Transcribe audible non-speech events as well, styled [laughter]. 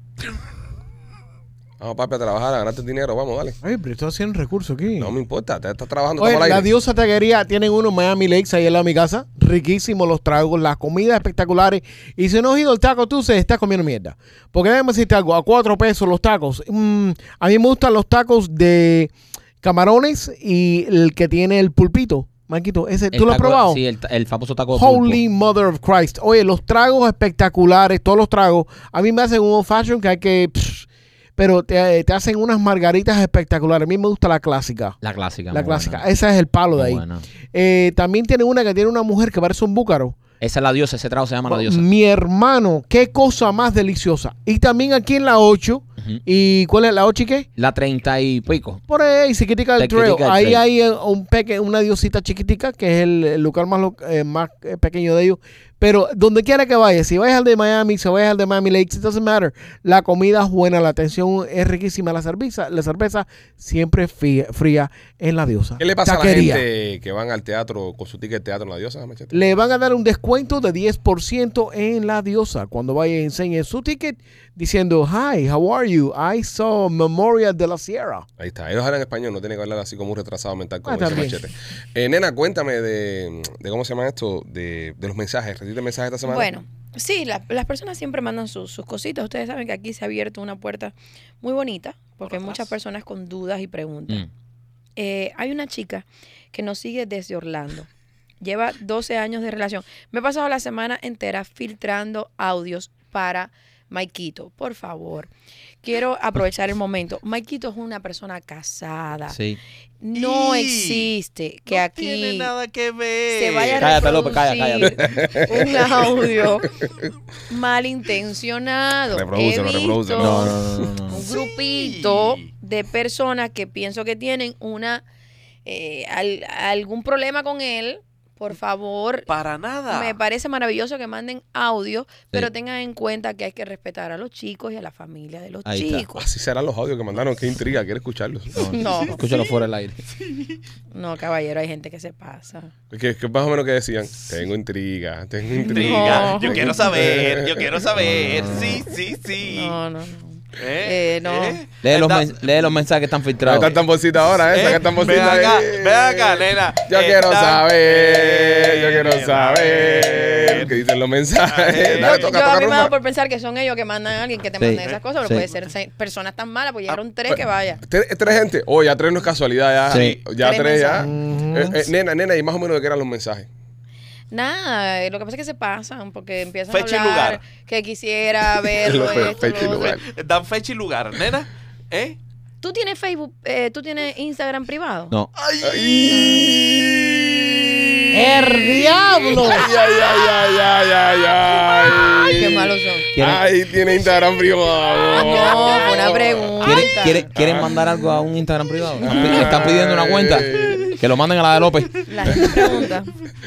Vamos, papi, a trabajar, a ganarte dinero. Vamos, dale. Ay, pero estoy haciendo recursos aquí. No me importa, te estás trabajando. Oye, estamos al la aire. diosa taquería tienen uno en Miami Lakes ahí al lado de mi casa. Riquísimo los tragos, las comidas espectaculares. Y si no has ido al taco, tú se estás comiendo mierda. Porque déjame decirte algo, a cuatro pesos los tacos. Mm, a mí me gustan los tacos de camarones y el que tiene el pulpito. Marquito, ese, El ¿tú lo has taco- probado? Sí, el, ta- el famoso taco de pulpo. Holy Mother of Christ. Oye, los tragos espectaculares, todos los tragos. A mí me hacen un old fashion que hay que... psh, pero te, te hacen unas margaritas espectaculares. A mí me gusta la clásica. La clásica. La muy clásica. buena. Ese es el palo de Muy ahí. buena. Eh, también tiene una que tiene una mujer que parece un búcaro. Esa es la diosa, ese trago se llama la diosa. Mi hermano, qué cosa más deliciosa. Y también aquí en la 8. Ujú. ¿Y cuál es la 8 y qué? La 30 y pico. Por ahí, se critica Te el critica trail. el Ahí trail. hay eh, un peque, una diosita chiquitica, que es el, el lugar más, lo- eh, más eh, pequeño de ellos. Pero donde quiera que vayas, si vayas al de Miami, si vayas al de Miami Lakes, it doesn't matter. La comida es buena, la atención es riquísima, la cerveza, la cerveza siempre fría, fría en la diosa. ¿Qué le pasa Taquería. a la gente que van al teatro con su ticket de teatro en la diosa, Machete? Le van a dar un descuento de 10% en la diosa cuando vaya y enseñe su ticket diciendo, hi, how are you? I saw Memorial de la Sierra. Ahí está, ellos hablan español, no tiene que hablar así como un retrasado mental como Ah, dice también. Machete. Eh, nena, cuéntame de, de cómo se llama esto, de, de los mensajes. ¿Recibiste mensajes esta semana? Bueno, sí, la- las personas siempre mandan sus, sus cositas. Ustedes saben que aquí se ha abierto una puerta muy bonita porque hay muchas personas con dudas y preguntas. Mm. Eh, hay una chica que nos sigue desde Orlando. Lleva 12 años de relación. Me he pasado la semana entera filtrando audios para Maikito. Por favor, quiero aprovechar el momento. Maikito es una persona casada. Sí. No Y existe que no aquí tiene nada que ver. se vaya a Cállate, López, reproducir cállate, un [laughs] audio malintencionado. He Reprodúcelo, reprodúcelo. visto No, no, no, no, no. un Sí. grupito de personas que pienso que tienen una eh, al- algún problema con él. Por favor, Para nada. me parece maravilloso que manden audio, pero Sí. tengan en cuenta que hay que respetar a los chicos y a la familia de los Ahí está. chicos. Así serán los audios que mandaron, qué intriga, quiero escucharlos. No, Escúchalo fuera del aire. no, caballero, hay gente que se pasa. ¿Qué, qué más o menos que decían? Tengo intriga, tengo intriga. Diga, Yo quiero saber, yo [laughs] quiero saber. No, no, no. Sí, sí, sí. No, no, no. ¿Eh? Eh, no. ¿Eh? Lee los, Anda- men- lee los mensajes que están Ahí está filtrados. el tamborcito ahora, ¿eh? Saca Eh, el tamborcito Ven acá, ahí. ven acá, nena. Yo quiero Está- saber, yo quiero Eh, saber. ¿Qué dicen los mensajes? Eh, Yo, Dale, yo toca, a toca, mí me da rumba. por pensar que son ellos que mandan a alguien que te Sí. manden esas cosas, pero Sí. puede ser se- personas tan malas, Ah, pues llegaron tres que vaya. Tres, tres gente. Oh, ya tres no es casualidad, ya. Sí. Ya tres, Tres ya. Eh, mensajes. eh, nena, nena, y más o menos de qué eran los mensajes. Nada, eh, lo que pasa es que se pasan porque empiezan Fecha y a hablar lugar. que [laughs] quisiera verlo, Lo fe- esto, fecha y lo otro. lugar. Dan fecha y lugar, nena. ¿Eh? ¿Tú tienes Facebook, eh, tú tienes Instagram privado? No. ¡El diablo! Ay, ay, ay, ay, ay, ay, ay. Ay, qué malos son. ¿Quieren, Ay, tiene Instagram privado. Ah, No, fue una pregunta. ¿quieren, quieren- quieren mandar algo a un Instagram privado? ¿Me están pidiendo una cuenta? Ay. Que lo manden a la de López. La gente pregunta.